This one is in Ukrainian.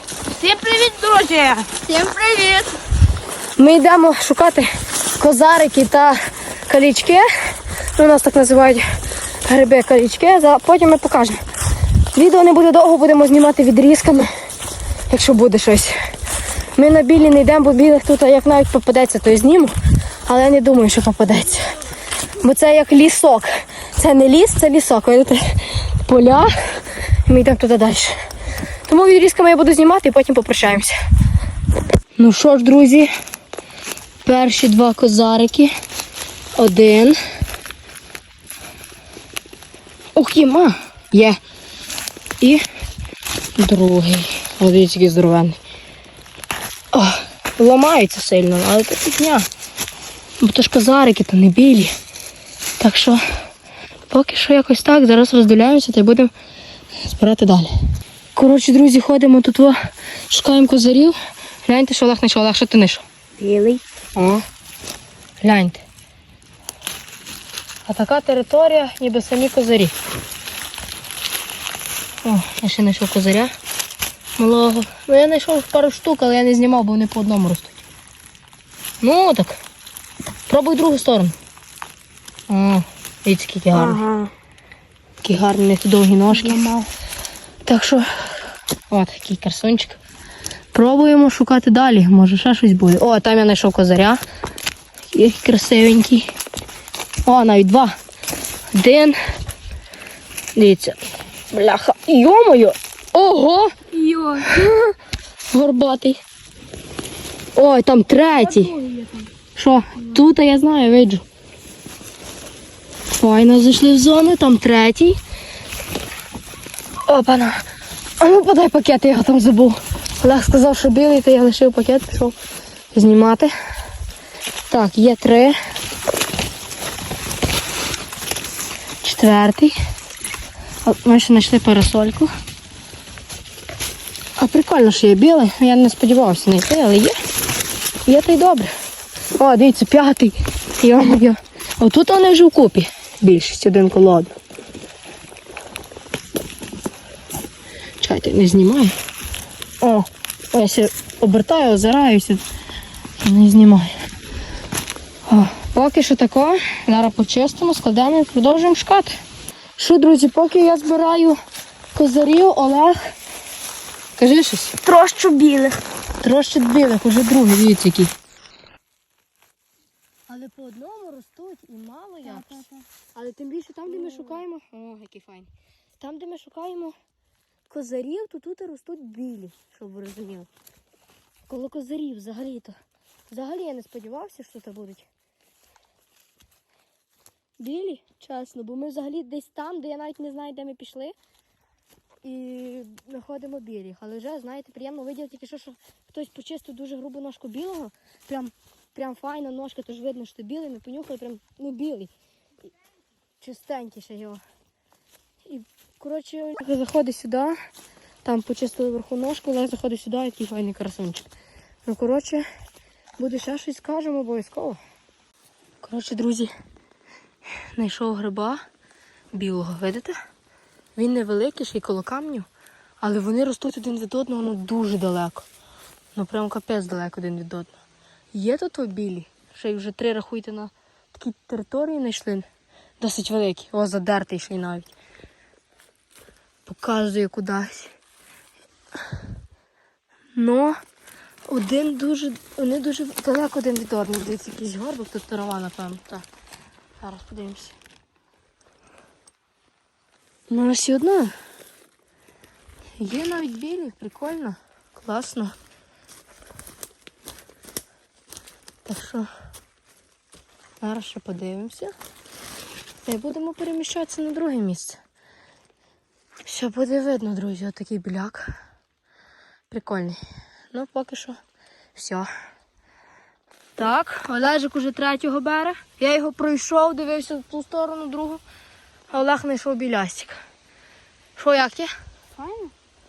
Всім привіт, друзі! Всім привіт! Ми йдемо шукати козарики та калічки. Ну, у нас так називають гриби калічки. Потім ми покажемо. Відео не буде довго, будемо знімати відрізками, якщо буде щось. Ми на білі не йдемо, бо білих тут як навіть попадеться, то і зніму. Але я не думаю, що попадеться. Бо це як лісок. Це не ліс, це лісок. Видите? Поля. І ми йдемо туди далі. Тому відрізками я буду знімати і потім попрощаємося. Ну що ж, друзі, перші два козарики. Один. Ух, єма. Є. І другий. Ось який здоровенний. Ламаються сильно, але це фігня. Бо то ж козарики, то не білі. Так що поки що якось так. Зараз розділяємося та й будемо збирати далі. Коротше, друзі, ходимо тут, во, шукаємо козарів. Гляньте, що Олег знайшов. Олег, що ти знайшов? Білий. О, гляньте. А така територія, ніби самі козарі. О, я ще знайшов козаря малого. Ну я знайшов пару штук, але я не знімав, бо вони по одному ростуть. Ну так. Пробуй другу сторону. О, дивіться, який гарний. Ага. Такі гарні довгі ножки. Так що, от такий красунчик. Пробуємо шукати далі, може ще щось буде. О, там я знайшов козаря. Який красивенький. О, навіть два. Один. Дивіться. Бляха. Йо-моє! Ого! Йо, Горбатий. Ой, там третій. Що? Тут я знаю, виджу. Файно зайшли в зону, там третій. Опана. А ну подай пакет, я його там забув. Олег сказав, що білий, то я лишив пакет, пішов знімати. Так, є три. Четвертий. Ми ще знайшли парасольку. А прикольно, що є білий. Я не сподівався знайти, але є. Є то й добре. О, дивіться, п'ятий. Йо-моє. Отут вони вже вкупі. Більшість один колоду. Чайте, не знімаю. О, я ще обертаю, озираюся. Не знімаю. О, поки що тако. Зараз почистимо, складемо і продовжуємо шукати. Що, друзі, поки я збираю козарів, Олег. Кажи щось. Трощу білих. Трошки білих, уже другий, дивіться який. Але по одному ростуть і мало як. Але тим більше там, де ми шукаємо. О, який файний. Там, де ми шукаємо козарів, то тут і ростуть білі, щоб ви розуміли. Коло козарів взагалі-то. Взагалі я не сподівався, що це будуть. Білі, чесно, бо ми взагалі десь там, де я навіть не знаю, де ми пішли. І знаходимо білих. Але вже, знаєте, приємно видіти тільки що, що хтось почистив дуже грубу ножку білого. Прям, прям файна ножка, тож видно, що білий, ми понюхали, прям ну білий. Чистенький ще його. І коротше, заходить сюди, там почистили вверху ножку, Олег заходить сюди, і файний красунчик. Ну, коротше, буде ще щось скажемо обов'язково. Коротше, друзі, знайшов гриба білого, видите? Він невеликий, ще й коло камню, але вони ростуть один від одного ну, дуже далеко. Ну прям капець далеко один від одного. Є тут о білі, ще й вже три рахуйте на такій території знайшли. Досить великі. О, задертий ще й навіть. Показує кудись. Ну, один дуже, вони дуже далеко один від одного. Дивіться, якийсь горбик, тут трава, напевно. Так. Зараз подивимося. Ну, все одно. Є навіть білі, прикольно, класно. Так що зараз ще подивимося. Та й будемо переміщатися на друге місце. Все буде видно, друзі, отакий біляк. Прикольний. Ну, поки що все. Так, Олежик уже третього бере. Я його пройшов, дивився в ту сторону, другу. А Олег знайшов білястик. Що, як є? Файно?